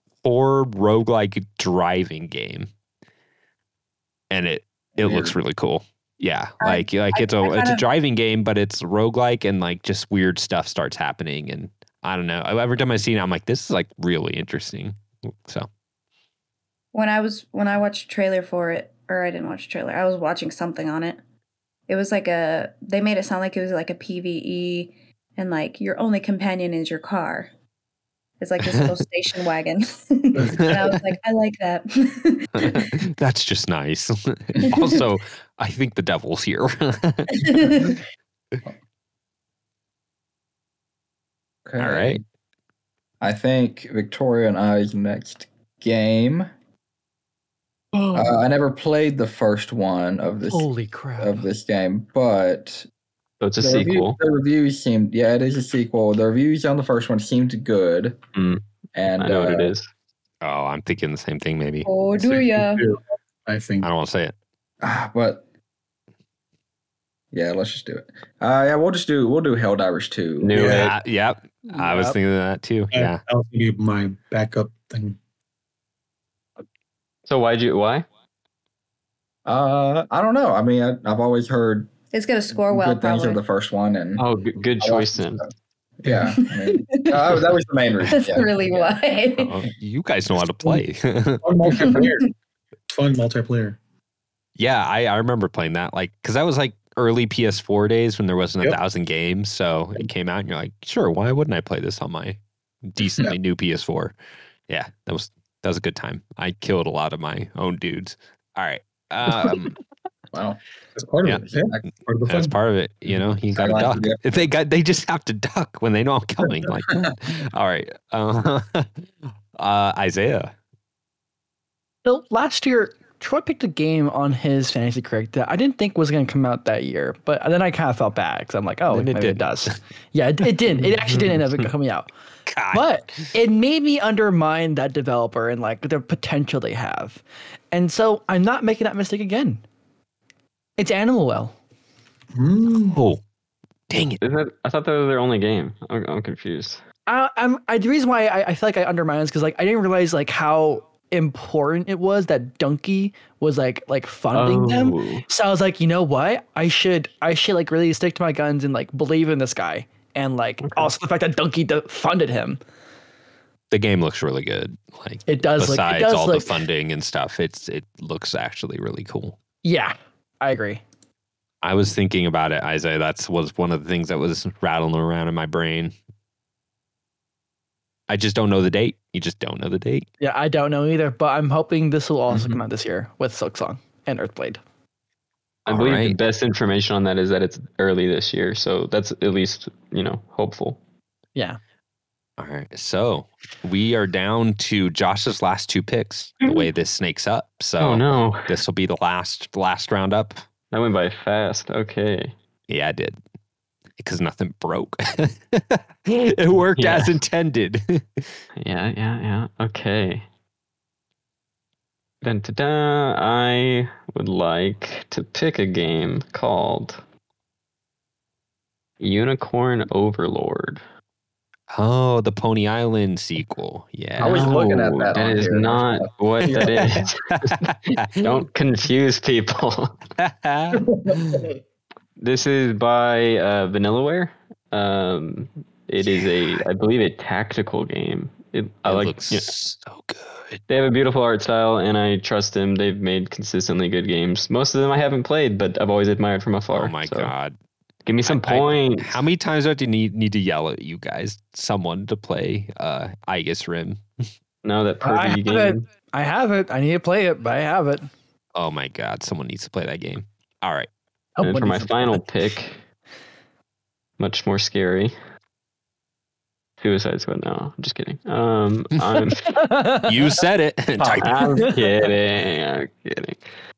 horror roguelike driving game. And it it looks really cool. Yeah. I- Like like it's a I it's a kinda- driving game, but it's roguelike and like just weird stuff starts happening and I don't know. Every time I see it, I'm like, this is like really interesting. So when I was when I watched a trailer for it, or I didn't watch a trailer, I was watching something on it. It was like a they made it sound like it was like a PVE and like your only companion is your car. It's like this little station wagon. and I was like, I like that. that's just nice. also, I think the devil's here. Okay. All right. I think Victoria and I's next game. Uh, I never played the first one of this Holy crap. of this game, but So it's a the, review- sequel. the reviews seemed yeah, it is a sequel. The reviews on the first one seemed good, Mm. and I know what uh, it is. oh, I'm thinking the same thing maybe. oh, do ya? I think. I don't want to say it. ah, but yeah, let's just do it. Uh, yeah, we'll just do we'll do Helldivers two. New Yeah. it. Yeah, Uh, yep. I was Yep. thinking of that too. Yeah. Yeah. That was gonna be my backup thing. So why'd you why? Uh, I don't know. I mean, I, I've always heard It's gonna score well good things of probably. the first one, and Oh, g- good I like choice it, then. so- Yeah, I mean, uh, that was the main reason. That's yeah, really yeah. why. Oh, you guys know how to play. Fun multiplayer. Fun multiplayer. yeah, I, I remember playing that. Like, because that was like early PS4 days when there wasn't a Yep. thousand games. So it came out and you're like, sure, why wouldn't I play this on my decently new PS4? Yeah, that was that was a good time. I killed a lot of my own dudes. All right. Um, Wow. That's part of Yeah. it. Yeah. I- Part of the that's fun. part of it. You know, you got to like duck. it, If They got they just have to duck when they know I'm coming. Like, that. all right. Uh, uh, Isaiah. So last year, Troy picked a game on his fantasy critic that I didn't think was going to come out that year, but then I kind of felt bad because I'm like, oh, And it maybe didn't. it does. Yeah, it, it didn't. It actually didn't end up coming out, God. but it made me undermine that developer and like the potential they have, and so I'm not making that mistake again. It's Animal Well. Mm. Oh, dang it. Is that, I thought that was their only game. I'm, I'm confused. I, I'm I, the reason why I, I feel like I undermine is because like I didn't realize like how important it was that Donkey was like like funding them. Oh, So I was like, you know what? I should I should like really stick to my guns and like believe in this guy. And like also the fact that Donkey d- funded him. The game looks really good. Like It does like besides it does all look, the funding and stuff, it's it looks actually really cool. Yeah, I agree. I was thinking about it, Isaiah. That's was one of the things that was rattling around in my brain. I just don't know the date. You just don't know the date. Yeah, I don't know either, but I'm hoping this will also come out this year with Silk Song and Earthblade. I All believe the right. best information on that is that it's early this year, so that's at least you know hopeful. Yeah. All right. So we are down to Josh's last two picks, the way this snakes up. So Mm-hmm. Oh no, this will be the last last round up. that went by fast. Okay. Yeah, I did. Because nothing broke. it worked Yeah. as intended. Yeah, yeah, yeah. Okay. Dun, dun, dun. I would like to pick a game called Unicorn Overlord. oh, the Pony Island sequel. Yeah. Oh. I was looking at that on Oh, That is here. not what that is. Don't confuse people. This is by uh, Vanillaware. Um, it is a, I believe, a tactical game. It, I it like. looks yeah. so good. They have a beautiful art style, and I trust them. They've made consistently good games. Most of them I haven't played, but I've always admired from afar. Oh my so god. Give me some I- I- points. How many times do I need need to yell at you guys? Someone to play uh Igus Rim. no, that I pervy have it. game. I have it. I need to play it, but I have it. Oh my god, someone needs to play that game. All right. Oh, and what for my is it? final pick, much more scary. Suicide Squad. No, I'm just kidding. Um, I'm, You said it. Type- I'm kidding. I'm kidding.